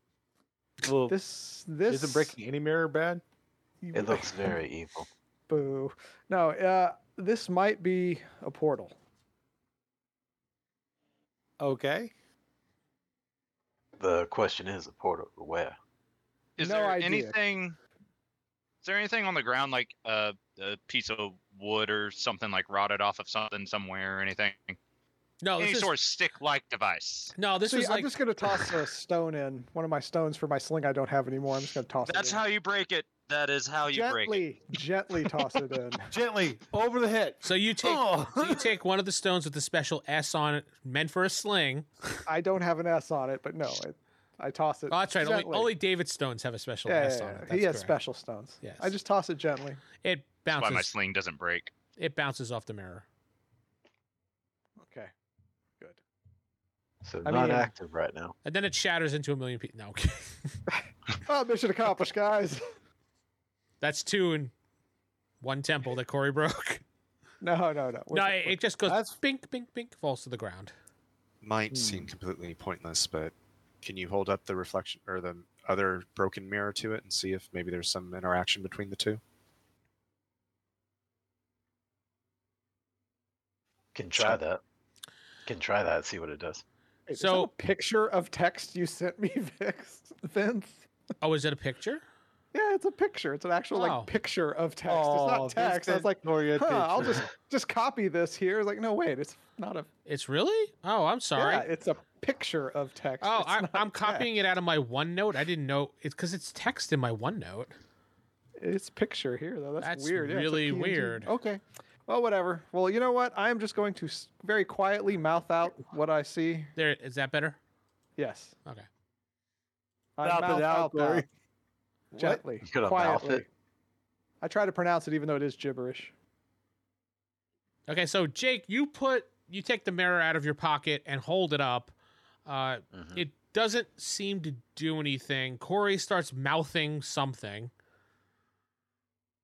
Well, This this Isn't breaking any mirror bad? It looks very evil. Boo. No, uh, this might be a portal. Okay. The question is, a portal to where? Is No there idea. anything? Is there anything on the ground like uh, a piece of wood or something like rotted off of something somewhere or anything? No, Any Oh, this is, sort of stick-like device. no, this See, was I'm like just gonna toss a stone in one of my stones for my sling I don't have anymore. I'm just gonna toss That's it. in. how you break it. That is how you break it. gently, gently toss it in. Gently over the head. so you take Oh. so you take one of the stones with the special S on it, meant for a sling. I don't have an S on it, but no, it, I toss it. Oh, that's right. Only, gently. only David stones have a special yeah, S yeah, on it. yeah. That's He has correct. special stones. Yes. I just toss it gently. It That's why my bounces. sling doesn't break. It bounces off the mirror. Okay, good. So I not mean- active right now. And then it shatters into a million pieces. No, okay. Oh, mission accomplished, guys. that's two in one temple that Corey broke. No, no, no. We're- no, it, it just goes That's- bink, bink, bink, falls to the ground. Might seem completely pointless, but can you hold up the reflection or the other broken mirror to it and see if maybe there's some interaction between the two? Can try that. Can try that. See what it does. Wait, is so- that a picture of text you sent me, Vix, Vince. Oh, is it a picture? Yeah, it's a picture. It's an actual Oh. like picture of text. it's Oh, not text. I was Vincent like, Gloria huh, I'll picture. just just copy this here. It's like, no, wait, it's not a. It's really? Oh, I'm sorry. Yeah, it's a picture of text. oh, It's I, not I'm copying it out of my OneNote. I didn't know it's because it's text in my OneNote. text. It's picture here though. That's, That's weird. Yeah, it's a really PNG. weird. Okay. Well, whatever. Well, you know what? I'm just going to s- very quietly mouth out what I see. There, is that better? Yes. Okay. I Mouth it mouth out, that. Glory. Gently. You could've mouthed quietly. it. I try to pronounce it even though it is gibberish. Okay, so Jake, you put you take the mirror out of your pocket and hold it up. Uh, Mhm. It doesn't seem to do anything. Corey starts mouthing something.